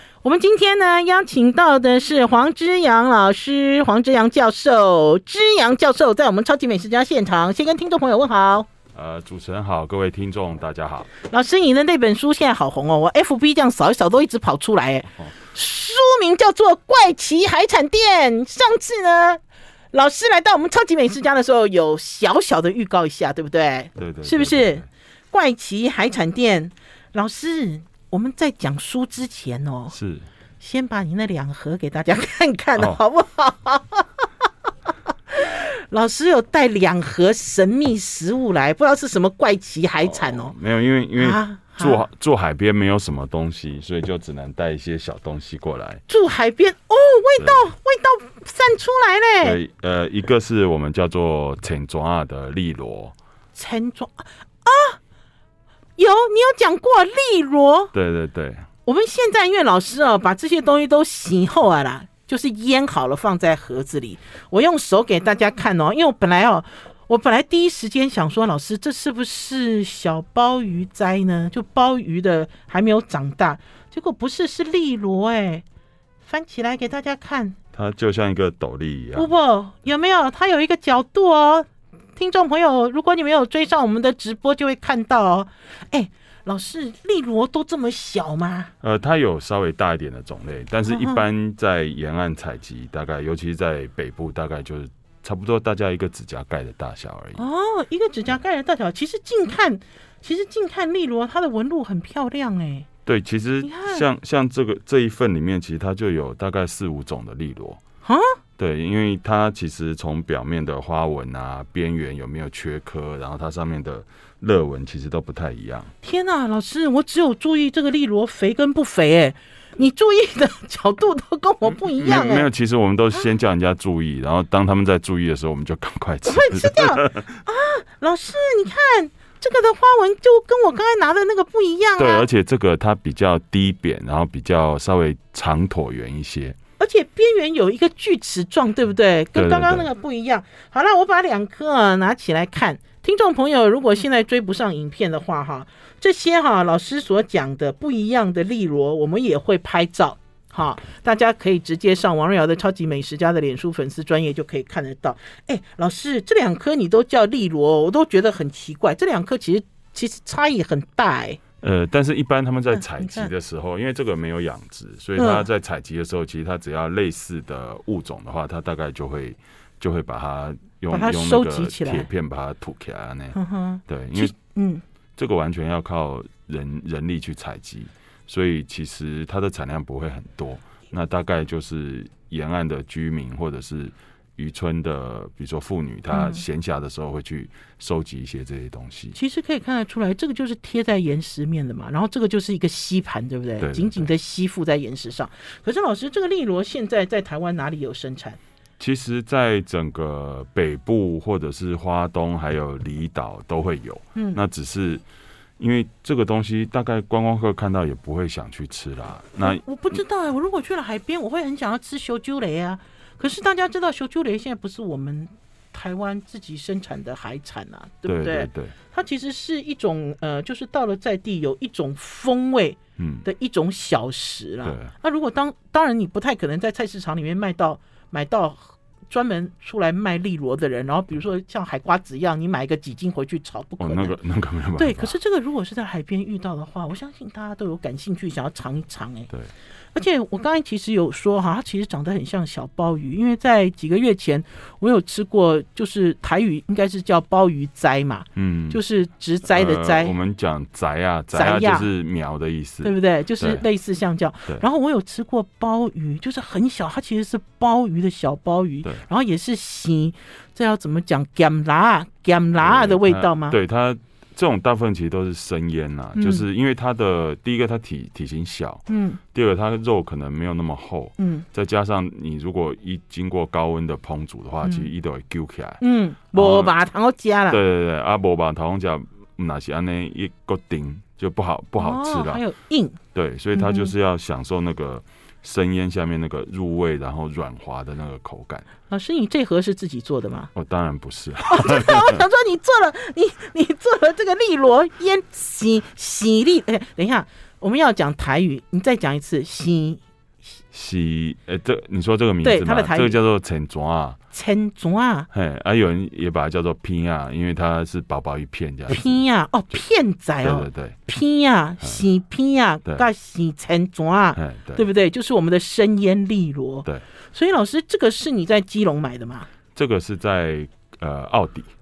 我们今天呢，邀请到的是黄之阳老师、黄之阳教授。之阳教授在我们《超级美食家》现场，先跟听众朋友问好。呃，主持人好，各位听众大家好。老师，你的那本书现在好红哦，我 FB 这样扫一扫都一直跑出来哎。哦书名叫做《怪奇海产店》。上次呢，老师来到我们超级美食家的时候，有小小的预告一下，对不对？对对，是不对是？？怪奇海产店，老师，我们在讲书之前哦对，是先把你那两盒给大家看看，哦好不好？ 老师有带两盒神秘食物来，不知道是什么怪奇海产哦。没有，因为因为啊住啊住海边没有什么东西，所以就只能带一些小东西过来。住海边哦，味道味道散出来嘞。对，呃，一个是我们叫做浅庄啊的利罗，餐桌啊，有你有讲过丽罗，对对对，我们现在因为老师哦，把这些东西都洗后啊啦，就是腌好了放在盒子里。我用手给大家看哦，因为我本来哦，我本来第一时间想说，老师这是不是小鲍鱼栽呢？就鲍鱼的还没有长大，结果不是，是丽罗哎。翻起来给大家看，它就像一个斗笠一不样。不，有没有？它有一个角度哦。听众朋友，如果你们有追上我们的直播，就会看到哦。哎，老师，丽罗都这么小吗？呃，它有稍微大一点的种类，但是一嗯哼般在沿岸采集，大概尤其是在北部，大概就是差不多大家一个指甲盖的大小而已。哦，一个指甲盖的大小，其实近看，其实近看丽罗它的纹路很漂亮哎。对，其实你看像像这个这一份里面，其实它就有大概四五种的利螺。啊，对，因为它其实从表面的花纹啊、边缘有没有缺刻，然后它上面的热纹其实都不太一样。天哪、老师，我只有注意这个丽罗肥跟不肥哎，你注意的角度都跟我不一没有样没有，哎。其实我们都先叫人家注意，然后当他们在注意的时候，我们就赶快吃。会吃掉啊！老师，你看这个的花纹就跟我刚才拿的那个不一样 对，啊而，且这个它比较低扁，然后比较稍微长椭圆一些。而且边缘有一个锯齿状，对不对？跟对对刚刚那个不一样。好了，我把两颗啊拿起来看。听众朋友，如果现在追不上影片的话，哈，这些哈老师所讲的不一样的丽罗，我们也会拍照。哈，大家可以直接上王瑞瑶的超级美食家的脸书粉丝专业就可以看得到。哎，老师，这两颗你都叫丽罗，我都觉得很奇怪。这两颗其实其实差异很大哎、呃，但是一般他们在嗯采你集看的时候，因为这个没有养殖，所以嗯它在采集的时候，其实它只要类似的物种的话，它大概就会就会把它用把它用收那集个起来铁片把它吐起来呢。嗯哼，对，因其为实嗯，这个完全要靠人人力去采集，所以其实它的产量不会很多。那大概就是沿岸的居民或者是渔村的，比如说妇女，她嗯闲暇的时候会去收集一些这些东西。其实可以看得出来，这个就是贴在岩石面的嘛，然后这个就是一个吸盘，对不对？对对紧紧的吸附在岩石上。可是老师，这个利罗现在在台湾哪里有生产？其实，在整个北部或者是花东还有离岛都会有，嗯那只是因为这个东西大概观光客看到也不会想去吃啦。那我不知道哎、我如果去了海边，我会很想要吃修鸠雷啊。可是大家知道，修鸠雷现在不是我们台湾自己生产的海产啊，对不对对？对对，它其实是一种呃，就是到了在地有一种风味嗯，的一种小食啦。对，那如果当当然你不太可能在菜市场里面卖到买到专门出来卖利罗的人，然后比如说像海瓜子一样，你买个几斤回去炒，不可哦，能。那个那个没有办法。对，可是这个如果是在海边遇到的话，我相信大家都有感兴趣，想要尝一尝、哎，对，而且我刚才其实有说哈，它其实长得很像小鲍鱼，因为在几个月前我有吃过，就是台语应该是叫鲍鱼栽嘛，嗯，就是植栽的栽。呃我们讲宅啊，宅宅呀啊就是苗的意思对。不对？就是对类似橡胶对。然后我有吃过鲍鱼，就是很小，它其实是鲍鱼的小鲍鱼对，然后也是洗，这要怎么讲？干辣干辣的味道吗？嗯对它这种大部分其实都是生腌啦，嗯就是因为它的第一个它体体型小，嗯第二个它的肉可能没有那么厚，嗯再加上你如果一经过高温的烹煮的话，嗯其实一都会揪起来。嗯，然后我把糖要加对了，对啊对，阿伯把桃红甲哪些安内一个顶就不好不好吃哦还了。有硬，嗯对，所以他就是要享受那个生腌下面那个入味，然后软滑的那个口感。老师，你这盒是自己做的 吗？ 哦，当然不是啊，我想说你做了，你你做了这个利罗腌洗洗利，哎、等一下，我们要讲台语，你再讲一次洗喜呃，这你说这个名对字它嘛的，台语这个叫做陈庄啊，千砖啊，嘿，啊，有人也把它叫做拼啊，因为它是薄薄一片这样子。片啊，哦片仔哎对哦对，对，片啊洗片啊，嗯对跟洗千砖啊，哎对对，不对？就是我们的生腌利罗。对，所以老师，这个是你在基隆买的吗？这个是在呃奥迪。